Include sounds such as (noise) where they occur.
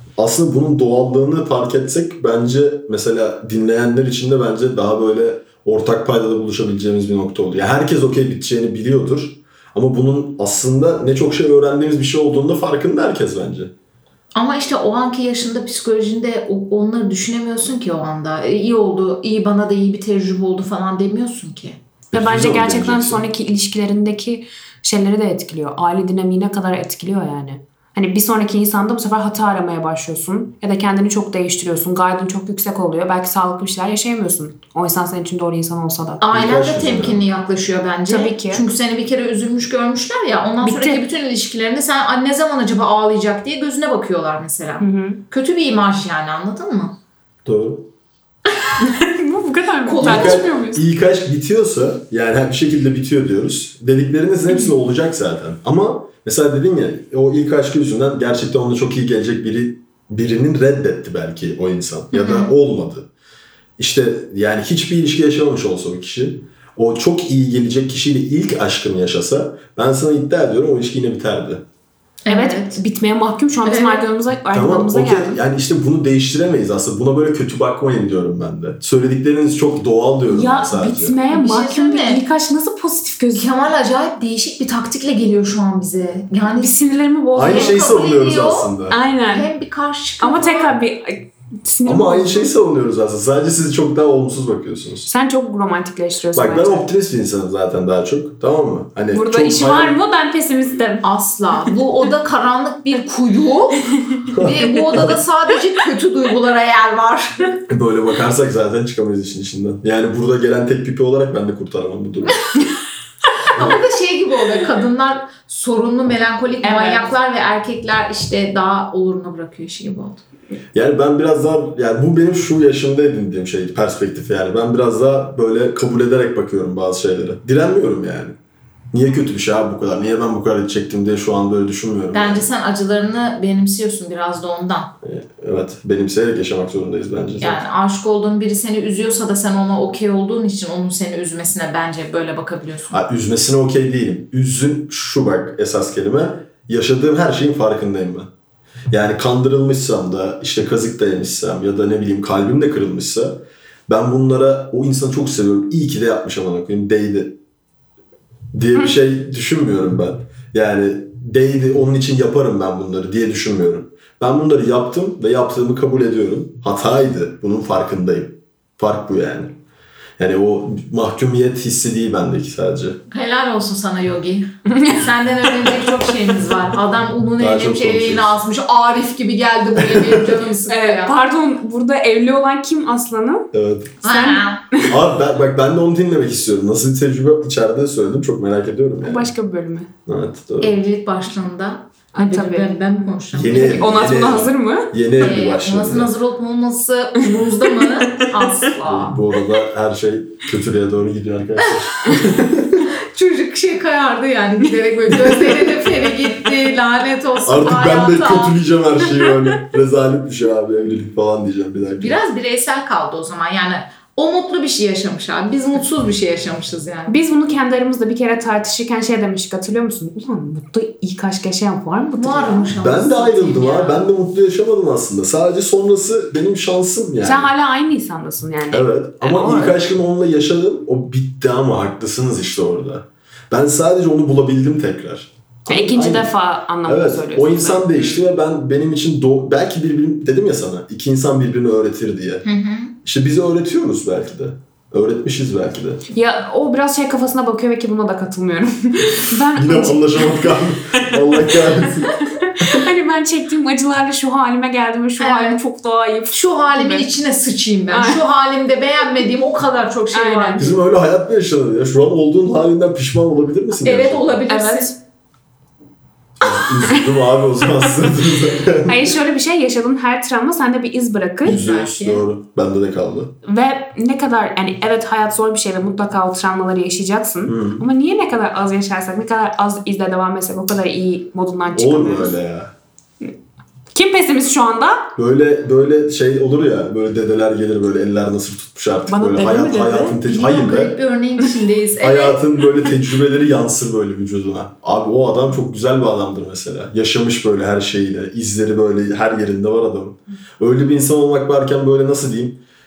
Aslında bunun doğallığını fark etsek bence mesela dinleyenler için de bence daha böyle ortak paydada buluşabileceğimiz bir nokta oldu. Ya herkes okey biteceğini biliyordur. Ama bunun aslında ne çok şey öğrendiğimiz bir şey olduğunda farkında herkes bence. Ama işte o anki yaşında psikolojinde o- onları düşünemiyorsun ki o anda. E, İyi oldu, iyi bana da iyi bir tecrübe oldu falan demiyorsun ki. Ve bence Üzücü gerçekten olabileceksin. sonraki ilişkilerindeki şeyleri de etkiliyor. Aile dinamiğine kadar etkiliyor yani. Hani bir sonraki insanda bu sefer hata aramaya başlıyorsun. Ya da kendini çok değiştiriyorsun. Gaydın çok yüksek oluyor. Belki sağlıklı bir şeyler yaşayamıyorsun. O insan senin için doğru insan olsa da. Ailen de Birkaç yıl temkinli yaklaşıyor bence. Tabii ki. Çünkü seni bir kere üzülmüş görmüşler ya. Ondan Bitti. sonraki bütün ilişkilerinde sen "Ay, ne zaman acaba ağlayacak diye gözüne bakıyorlar mesela. Hı hı. Kötü bir imaj yani anladın mı? Doğru. (laughs) bu bu kadar mı? Kolay. Tartışmıyor muyuz? İlk aşk bitiyorsa yani her bir şekilde bitiyor diyoruz. Dediklerinizin hepsi olacak zaten. Ama mesela dedin ya o ilk aşkı yüzünden gerçekten ona çok iyi gelecek biri birinin reddetti belki o insan ya da olmadı. İşte yani hiçbir ilişki yaşamamış olsa o kişi o çok iyi gelecek kişiyle ilk aşkını yaşasa ben sana iddia ediyorum o ilişki yine biterdi. Evet, bitmeye mahkum. Şu an bizim Evet. ayrılığımıza, Tamam ayrılığımıza okey. geldi. Yani işte bunu değiştiremeyiz aslında. Buna böyle kötü bakmayın diyorum ben de. Söyledikleriniz çok doğal diyorum ben Ya sadece. bitmeye Bir şey mahkum bir söyle. ilk aşk nasıl pozitif gözüküyor? Kemal acayip değişik bir taktikle geliyor şu an bize. Yani Bir sinirlerimi bozdu. Aynı şey. şeyi Kabul savunuyoruz ediyor. aslında. Aynen. hem bir karşı çıkıyor. Ama tekrar bir Sinirim Ama aynı şey- bozuldu. şeyi savunuyoruz aslında. Sadece siz çok daha olumsuz bakıyorsunuz. Sen çok romantikleştiriyorsun Bak ben bence. optimist bir insanım zaten daha çok. Tamam mı? Hani Burada çok işi hayal- var mı? Ben pesimistim. Asla. Bu oda karanlık bir kuyu ve bu odada sadece kötü duygulara yer (laughs) var. (laughs) Böyle bakarsak zaten çıkamayız işin içinden. Yani burada gelen tek pipi olarak ben de kurtaramam bu durumu. Ama da şey gibi oluyor. Kadınlar sorunlu, melankolik Evet. manyaklar ve erkekler işte daha oluruna bırakıyor şey gibi oldu. Yani ben biraz daha yani bu benim şu yaşımda edindiğim şey perspektif yani. Ben biraz daha böyle kabul ederek bakıyorum bazı şeylere. Direnmiyorum yani. Niye kötü bir şey abi bu kadar? Niye ben bu kadar çektim diye şu an böyle düşünmüyorum. Bence sen acılarını benimsiyorsun biraz da ondan. Evet. Benimseyerek yaşamak zorundayız bence. zaten. Yani aşık olduğun biri seni üzüyorsa da sen ona okey olduğun için onun seni üzmesine bence böyle bakabiliyorsun. Ha, üzmesine okey değilim. Üzün şu bak esas kelime. Yaşadığım her şeyin farkındayım ben. Yani kandırılmışsam da işte kazık da yemişsem ya da ne bileyim kalbim de kırılmışsa ben bunlara o insanı çok seviyorum. İyi ki de yapmış amına koyayım değdi diye bir şey düşünmüyorum ben. Yani değdi onun için yaparım ben bunları diye düşünmüyorum. Ben bunları yaptım ve yaptığımı kabul ediyorum. Hataydı. Bunun farkındayım. Fark bu yani. Yani o mahkumiyet hissi değil bendeki sadece. Helal olsun sana (laughs) Yogi. Senden öğrenecek çok şeyimiz var. Adam unun Daha evlenip çok konuşuruz. evini asmış. Arif gibi geldi buraya benim canım sıkıyor. Ee, pardon burada evli olan kim aslanım? Evet. sen- Ha. Abi ben, bak ben de onu dinlemek istiyorum. Nasıl bir tecrübe içeride söyledim çok merak ediyorum yani. Başka bir bölümü. Evet doğru. Evlilik başlığında. Ha, Ben- tabii. Ben, ben mi konuşacağım? Yeni evli. Onat yeni buna evli. hazır mı? Yeni Ee, evli başladı. Onasın hazır olup olmaması umurumuzda (laughs) mı? Asla. Bu arada her şey kötülüğe doğru gidiyor arkadaşlar. Çocuk şey kayardı yani giderek böyle gözlerinin feri gitti. Lanet olsun Artık ben de hayata. kötüleyeceğim her şeyi öyle. Rezalet bir şey abi evlilik falan diyeceğim bir dakika. Biraz bireysel kaldı o zaman yani. O mutlu bir şey yaşamış abi. Biz mutsuz bir şey yaşamışız yani. Biz bunu kendi aramızda bir kere tartışırken şey demiştik hatırlıyor musun? Ulan mutlu ilk aşk yaşayan var mı? Varmış ama Ben de satayım ayrıldım ya. ha. Ben de mutlu yaşamadım aslında. Sadece sonrası benim şansım yani. Sen hala aynı insandasın yani. Evet. Ama o ilk öyle. aşkımı onunla yaşadım. O bitti ama haklısınız işte orada. Ben sadece onu bulabildim tekrar. Ya Hani ikinci Aynen. defa anlamda Evet. söylüyorsun. O insan değişti ve ben benim için do- belki birbirini dedim ya sana iki insan birbirini öğretir diye. Hı hı. İşte bizi öğretiyoruz belki de. Öğretmişiz belki de. Ya o biraz şey kafasına bakıyor ve ki buna da (laughs) katılmıyorum. ben Yine anlaşamadık abi. Allah kahretsin. hani ben çektiğim acılarla şu halime geldim ve şu Evet. halim çok daha iyi. Şu halimin Gibi. içine sıçayım ben. Aynen. Şu halimde beğenmediğim o kadar çok şey var. Aynen. Bizim öyle hayat mı yaşanır ya? Şu an olduğun halinden pişman olabilir misin? Evet gerçekten? olabilirsin. Evet. Üzüldüm abi o zaman sırtınıza. Hayır şöyle bir şey yaşadığın her travma sende bir iz bırakır. Yüzde yüz, Belki. doğru. Bende de kaldı. Ve ne kadar yani evet hayat zor bir şey ve mutlaka o travmaları yaşayacaksın. Hı. Ama niye ne kadar az yaşarsak, ne kadar az izle devam etsek o kadar iyi modundan Olur çıkamıyoruz. mu öyle ya? Kim pesimiz şu anda? Böyle böyle şey olur ya böyle dedeler gelir böyle eller nasıl tutmuş artık Bana böyle dede mi hayat dedi? hayatın tecrübe. Bilmiyorum, Hayır be. garip bir örneğin içindeyiz. evet. Hayatın böyle tecrübeleri yansır böyle vücuduna. Abi o adam çok güzel bir adamdır mesela. Yaşamış böyle her şeyiyle. izleri böyle her yerinde var adamın. Öyle bir insan olmak varken böyle nasıl diyeyim?